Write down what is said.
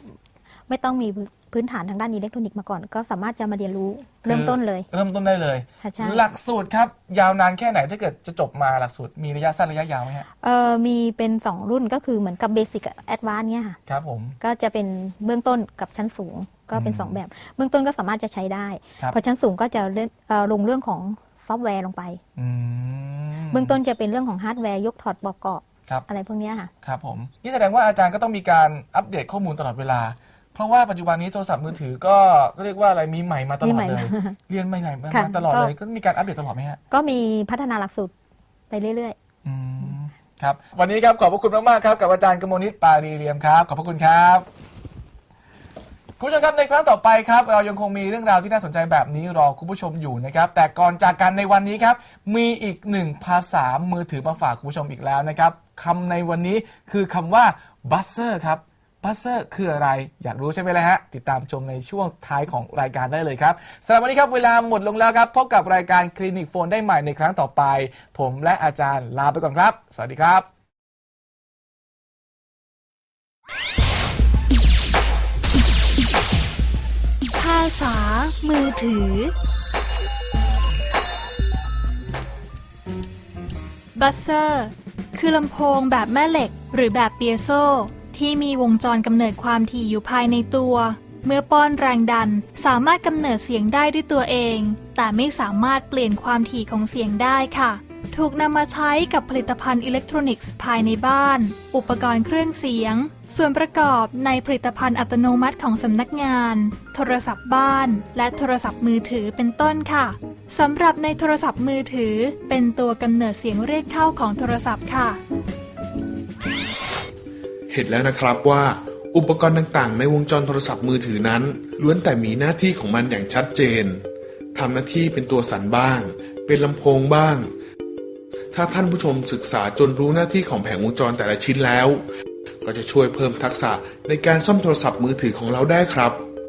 ไม่ต้องมีพื้นฐานทางด้านอิเล็กทรอนิกส์มาก่อน ก็สามารถจะมาเรียนรู้เริ่มต้นเลย เริ่มต้นได้เลย ค่ะใช่ หลักสูตรครับยาวนานแค่ไหนถ้าเกิดจะจบมาหลักสูตรมีระยะสั้นระยะยาวไหมฮะเออมีเป็นสองรุ่นก็คือเหมือนกับเบสิกกับแอดวานซ์เนี่ยค่ะ ครับผม ก็จะเป็นเบื้องต้นกับชั้นสูงก็เป็นอืมสองแบบ เบื้องต้นก็สามารถจะใช้ได้ครับ พอชั้นสูงก็จะเล่นเอ่อลงเรื่องของซอฟต์แวร์ลงไป อืมเบื้องต้นจะเป็นเรื่องของฮาร์ดแวร์ยกถอดประกอบครับอะไรพวกเนี้ยค่ะ ครับผมนี่แสดงว่าอาจารย์ก็ต้องมีการอัปเดตข้อมูลตลอดเวลา เพราะว่าปัจจุบันนี้โทรศัพท์มือถือก็ก็เรียกว่าอะไรมีใหม่มาตลมีอใหดม่เลยมาเรียนใหม่ๆมาค่ะตลอดก็ เลยก็มีการอัปเดตตลอดไหมฮะก็มีพัฒนาหลักสูตรไปเรื่อย อืมครับ วันนี้ครับขอบพระคุณมากๆครับกับอาจารย์กมลนิตปารีเรียมครับ ขอบพระคุณครับคุณผู้ชมครับในครั้งต่อไปครับ เรายังคงมีเรื่องราวที่น่าสนใจแบบนี้รอคุณผู้ชมอยู่นะครับ แต่ก่อนจากกันในวันนี้ครับ มีอีกหนึ่งภาษามือถือมาฝากคุณผู้ชมอีกแล้วนะครับคำในวันนี้คือคำว่า buzzer ครับ buzzer คืออะไรอยากรู้ใช่ไหมล่ะฮะ ติดตามชมในช่วงท้ายของรายการได้เลยครับสำหรับวันนี้ครับเวลาหมดลงแล้วครับ พบกับรายการคลินิกโฟนได้ใหม่ในครั้งต่อไป ผมและอาจารย์ลาไปก่อนครับ สวัสดีครับ ภาษามือถือ บัสเซอร์ คือลำโพงแบบแม่เหล็กหรือแบบเปียโซ ที่มีวงจรกำเนิดความถี่อยู่ภายในตัว เมื่อป้อนแรงดันสามารถกำเนิดเสียงได้ด้วยตัวเอง แต่ไม่สามารถเปลี่ยนความถี่ของเสียงได้ค่ะ ถูกนำมาใช้กับผลิตภัณฑ์อิเล็กทรอนิกส์ภายในบ้าน อุปกรณ์เครื่องเสียง ส่วนประกอบในผลิตภัณฑ์อัตโนมัติของสำนักงาน โทรศัพท์บ้าน และโทรศัพท์มือถือเป็นต้นค่ะสำหรับในโทรศัพท์มือถือ เป็นตัวกำเนิดเสียงเรียกเข้าของโทรศัพท์ค่ะ เห็นแล้วนะครับว่าอุปกรณ์ต่างๆ ในวงจรโทรศัพท์มือถือนั้น ล้วนแต่มีหน้าที่ของมันอย่างชัดเจนทำหน้าที่เป็นตัวสั่นบ้าง เป็นลำโพงบ้าง ถ้าท่านผู้ชมศึกษาจนรู้หน้าที่ของแผงวงจรแต่ละชิ้นแล้ว ก็จะช่วยเพิ่มทักษะในการซ่อมโทรศัพท์มือถือของเราได้ครับ